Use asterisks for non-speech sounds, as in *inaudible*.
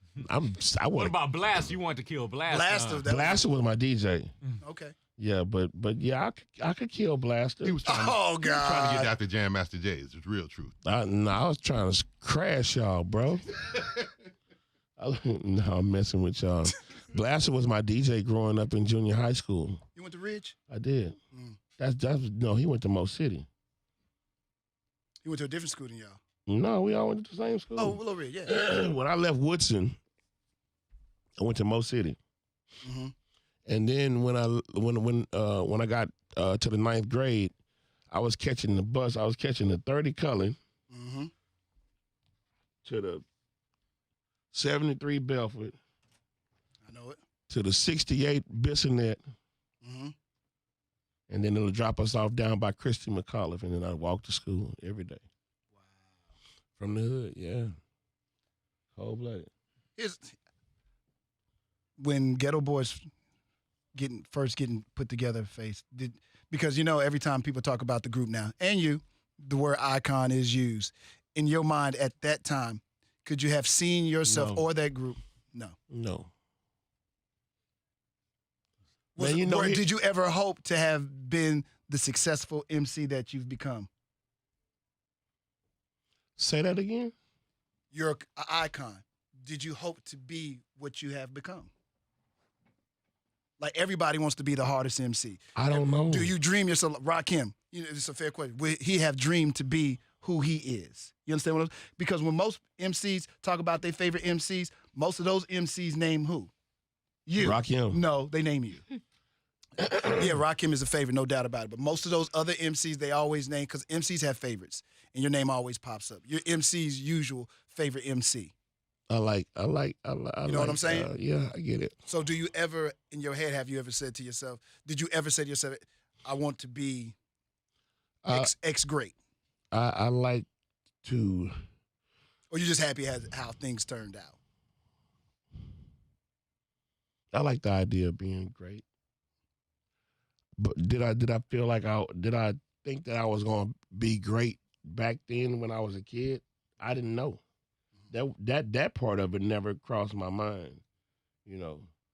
I'm. I What want about Blast? You want to kill Blast? Blaster. uh, That Blaster was my DJ. Was, okay. Yeah, but but yeah, I, c- I could kill Blaster. He was trying, *laughs* Oh he was trying to get God. after Jam Master Jay's. It's real truth. I, no, I was trying to s- crash y'all, bro. I, *laughs* no, I'm messing with y'all. Blaster was my DJ growing up in junior high school. You went to Ridge. I did. Mm. That's that's no. He went to Mo City. You went to a different school than y'all. No, we all went to the same school. *clears throat* Oh, Willow Ridge. Yeah. when I left Woodson, I went to Mo City, hmm and then when I when when uh, when I got uh, to the ninth grade, I was catching the bus. I was catching the thirty Cullen hmm to the seventy three Belford I know it. to the sixty eight Bissonnette, hmm and then it'll drop us off down by Christy McAuliffe, and then I walk to school every day. From the hood, yeah, cold blooded. Here's when Ghetto Boys getting first getting put together. Face did because you know every time people talk about the group now and you, the word icon is used. In your mind at that time, could you have seen yourself No. or that group? No. No, Was, Man, you know were- he- did you ever hope to have been the successful MC that you've become? say that again. You're an icon. Did you hope to be what you have become? Like everybody wants to be the hardest MC. I don't know. Do you dream yourself rock him? You know, it's a fair question. Would he have dreamed to be who he is? You understand what I'm Because when most MCs talk about their favorite MCs, most of those MCs name who? You. rock *laughs* him? No, they name you. yeah, Rakim is a favorite, no doubt about it. But most of those other MCs, they always name because MCs have favorites, and your name always pops up. Your MC's usual favorite MC. I like, I like, I like. I You know what I'm like, saying? uh, yeah, I get it. So, do you ever, in your head, have you ever said to yourself, did you ever say to yourself, I want to be I, X, X great? I, I like to. Or you just happy as how things turned out? I like the idea of being great. But did I did I feel like I did I think that I was gonna be great back then when I was a kid? I didn't know. That that that part of it never crossed my mind, you know.